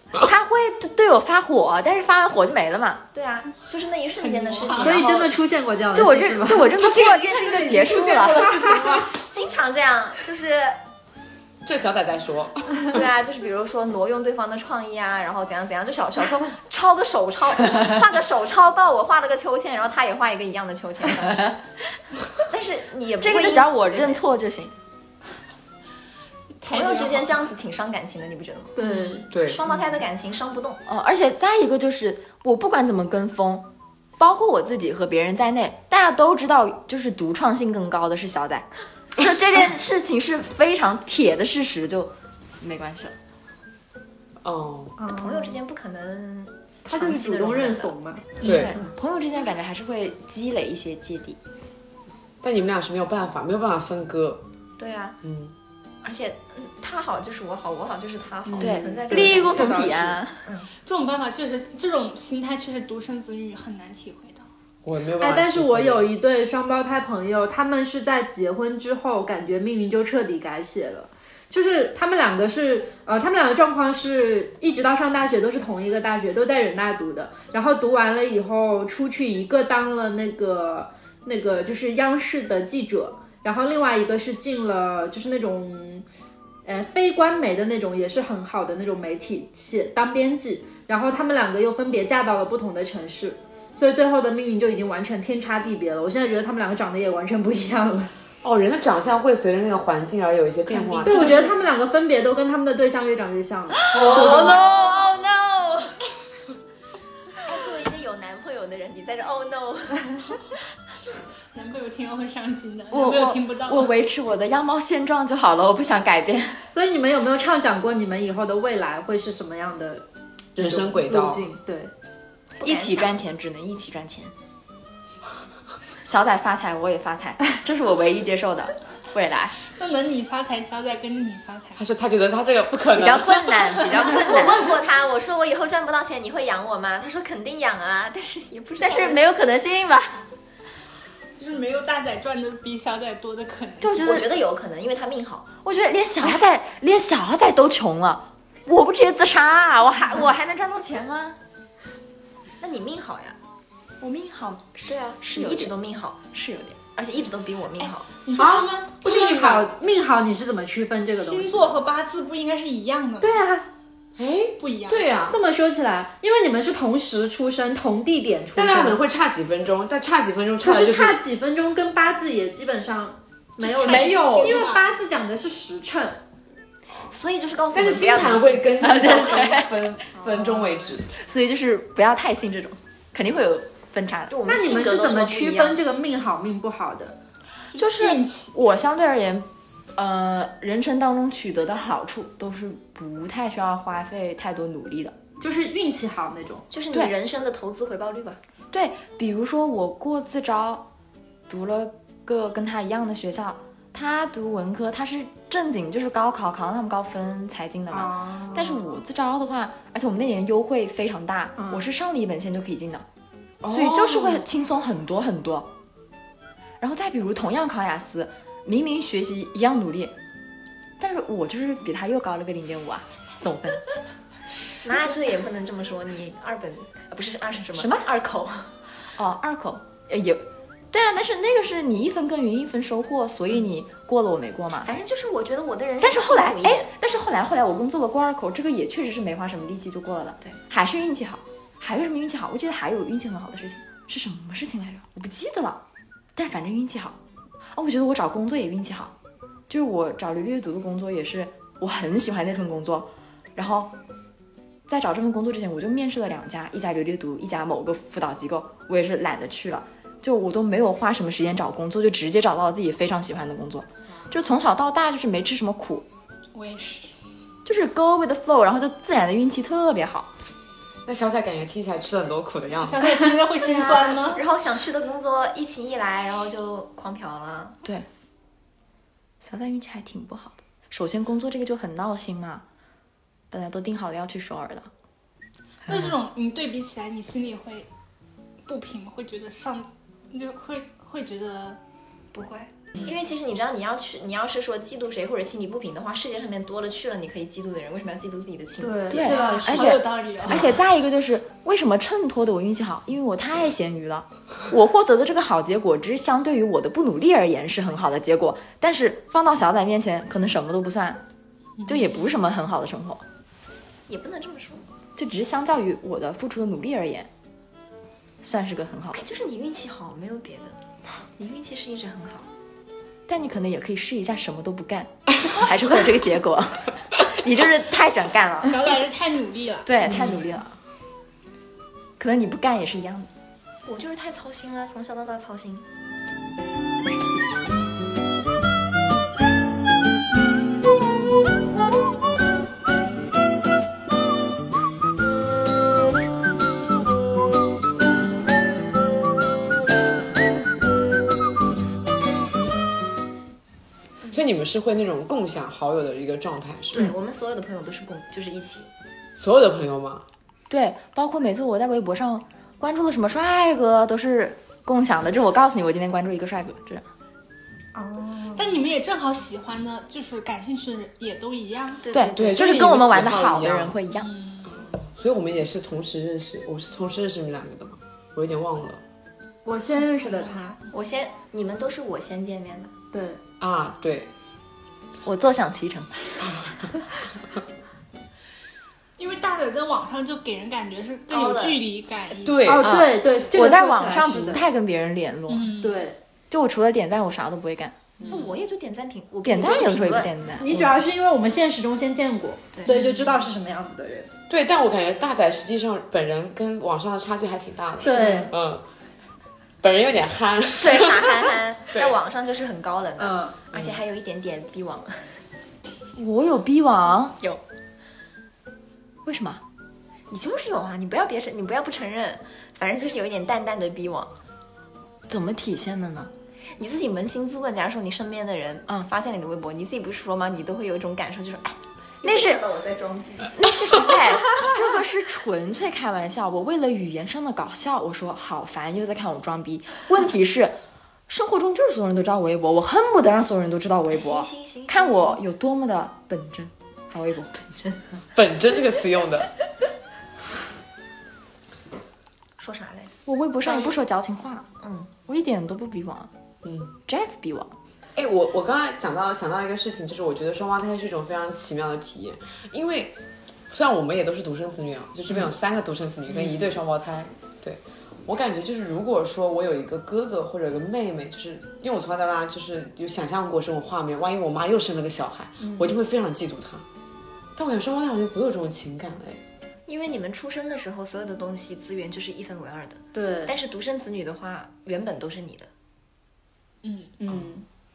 他会对对我发火，但是发完火就没了嘛。对啊，就是那一瞬间的事情，所以然后真的出现过这样的就我事情认吗？就我认不错，这这事个就已经结束出现过 了的。事情了。经常这样，就是这小仔仔说，对啊，就是比如说挪用对方的创意啊，然后怎样怎样，就小小时候抄个手抄，画个手抄抱我画了个秋千，然后他也画一个一样的秋千。 但是你也不会这个就因只要此我对认错就行。 朋友之间这样子挺伤感情的，你不觉得吗？对，对，双胞胎的感情伤不动，嗯，而且再一个就是，我不管怎么跟风，包括我自己和别人在内，大家都知道，就是独创性更高的是小仔， 就这件事情是非常铁的事实，就没关系了。哦，嗯朋友之间不可能他长期地容就忍的。是主动认怂嘛。对。朋友之间感觉还是会积累一些芥蒂。但你们俩是没有办法，没有办法分割。对啊，嗯，而且嗯他好就是我好，我好就是他好，嗯对存在感利益共同体啊，这种办法确实，这种心态确实独生子女很难体会到。我没有办哎法，。但是我有一对双胞胎朋友，他们是在结婚之后，感觉命运就彻底改写了。就是他们两个是呃，他们两个状况是一直到上大学都是同一个大学，都在人大读的，然后读完了以后出去，一个当了那个那个就是央视的记者，然后另外一个是进了就是那种。呃，非官媒的那种也是很好的那种媒体，写当编辑，然后他们两个又分别嫁到了不同的城市，所以最后的命运就已经完全天差地别了。我现在觉得他们两个长得也完全不一样了。哦，人的长相会随着那个环境而有一些变化。对，我觉得哦他们两个分别都跟他们的对象越长越像了。 Oh no! 哦 Oh no! 哎，作为一个有男朋友的人，你在这 Oh no！男朋友听了会伤心的，我男朋友听不到。我维持我的样貌现状就好了，我不想改变。所以你们有没有畅想过你们以后的未来会是什么样的人生轨路道，径？对，一起赚钱，只能一起赚钱。小仔发财，我也发 财，这是我唯一接受的未来，不能你发财，小仔跟着你发财。他说他觉得他这个不可比较 能。困难，比较困我难，问过他，我说我以后赚不到钱，你会养我吗？他说肯定养啊，但是也不知道。但是没有可能性吧？就是没有大仔赚的比小仔多的可能性。就觉我得觉得有可能，因为他命好。我觉得连小仔，连小仔都穷了，我不直接自杀、啊，我 还我还能赚到钱吗？那你命好呀？我命好，对啊，是你有一直点都命好，是有点。而且一直都比我哎命好。你说啊他们不是你命把好命好，你是怎么区分这个东星西？座和八字不应该是一样的吗？对啊，哎，不一样。对呀、这么说起来，因为你们是同时出生、同地点出大家可能生，会差几分钟，但差几分钟差可的就是差几分钟跟八字也基本上没有啊没有，因为八字讲的是时辰，所以就是告诉我但是们不星要迷盘信会根据分分分钟为止。所以就是不要太信这种，肯定会有分叉的对。我那你性们格是都怎么超不一区样分这个命好命不好的？就是我相对而言，呃，人生当中取得的好处都是不太需要花费太多努力的。就是运气好那种。就是你对人生的投资回报 率吧。对，比如说我过自招，读了个跟他一样的学校，他读文科，他是正经就是高考考到那么高分才进的嘛。哦但是我自招的话，而且我们那年优惠非常大，嗯我是上了一本线就可以进的，所所以就是哦会轻松很多很多。然后再比如同样考雅思，明明学习一样努力，但是我就是比他又高了个零点五啊，总分。那这也不能这么说，你二本呃不是二是什么什么二口？ 哦，二口呃也，对啊，但是那个是你一分耕耘一分收获，所以你过了我没过嘛。反正就是我觉得我的人生但是后来幸，运哎，但是后来后来我工作了过二口，这个也确实是没花什么力气就过了的。对，还是运气好。还有什么运气好？我记得还有运气很好的事情是什么事情来着？我不记得了。但是反正运气好。哦，我觉得我找工作也运气好，就是我找刘阅读的工作也是我很喜欢那份工作，然后在找这份工作之前，我就面试了两家，一家刘立读，一家某个辅导机构，我也是懒得去了，就我都没有花什么时间找工作，就直接找到了自己非常喜欢的工作，就从小到大就是没吃什么苦，我也是。就是 go with the flow，然后就自然的运气特别好。那小仔感觉听起来吃了很多苦的样子。小仔 听着会心酸吗？然后想去的工作疫情一来，然后就狂嫖了。对，小三运气还挺不好的。首先工作这个就很闹心嘛，本来都定好了要去首尔的，那这种你对比起来，你心里会不平，会觉得上，你就会会觉得不会，因为其实你知道，你要去，你要是说嫉妒谁或者心里不平的话，世界上面多了去了，你可以嫉妒的人，为什么要嫉妒自己的亲人？对，啊对这倒是而好且有道理哦。而且再一个就是，为什么衬托的我运气好？因为我太咸鱼了，我获得的这个好结果，只是相对于我的不努力而言是很好的结果，但是放到小仔面前，可能什么都不算，就也不是什么很好的生活，也不能这么说，就只是相较于我的付出的努力而言，算是个很好的哎，。就是你运气好，没有别的，你运气是一直很好。但你可能也可以试一下什么都不干，还是会有这个结果。 你就是太想干了，小仔是太努 力了，对，太努力了，可能你不干也是一样的。我就是太操心了，从小到大操心。所以你们是会那种共享好友的一个状态，是对、吗？我们所有的朋友都是共，就是一起。所有的朋友吗？对，包括每次我在微博上关注了什么帅哥，都是共享的。就我告诉你，我今天关注一个帅哥，这样哦，但但你们也正好喜欢的，就是感兴趣的人也都一样。对对对就就是是跟我你们们喜玩的好好一的样人会一样。所以我们也是同时认识，我是同时认识你们两个的嘛，我有点忘了我先认识的嗯他，我先，你们都是我先见面的，对，啊，对，我坐享其成。因为大嘴在网上就给人感觉是更高有冷距离感一些。对哦，对对，这个我在说起网来上是不的太跟别人联络，嗯，对。就我除了点赞，我啥都不会干。那我也就点赞评，我点赞我有就时候也评不论。点赞。你主要是因为我们现实中先见过，所以就知道是什么样子的人。对，但我感觉大仔实际上本人跟网上的差距还挺大的，对，嗯，本人有点憨， 对，傻憨憨，在网上就是很高冷的，嗯，而且还有一点点逼网。我有逼网，有，为什么？你就是有啊，你不要别承，你不要不承认，反正就是有一点淡淡的逼网。怎么体现的呢？你自己扪心自问，假如说你身边的人，嗯，发现了你的微博，你自己不是说吗？你都会有一种感受，就是哎，那是我在装逼。那是对，哎这个是纯粹开玩笑。我为了语言上的搞笑，我说好烦，又在看我装逼。问题是，生活中就是所有人都知道我微博，我恨不得让所有人都知道我微博行，行行，看我有多么的本真。发微博，本真这个词用的，说啥嘞？我微博上也不说矫情话，嗯，我一点都不比网嗯。 ，Jeff 比网。哎，我我刚才讲到想到一个事情，就是我觉得双胞胎是一种非常奇妙的体验，因为虽然我们也都是独生子女啊，就这边有三个独生子女跟一对双胞胎，对我感觉就是如果说我有一个哥哥或者有个妹妹，就是因为我从小到大就是有想象过这种画面，万一我妈又生了个小孩，我一定会非常嫉妒她。但我感觉双胞胎好像不会有这种情感哎，因为你们出生的时候，所有的东西资源就是一分为二的，对，但是独生子女的话，原本都是你的。嗯，嗯，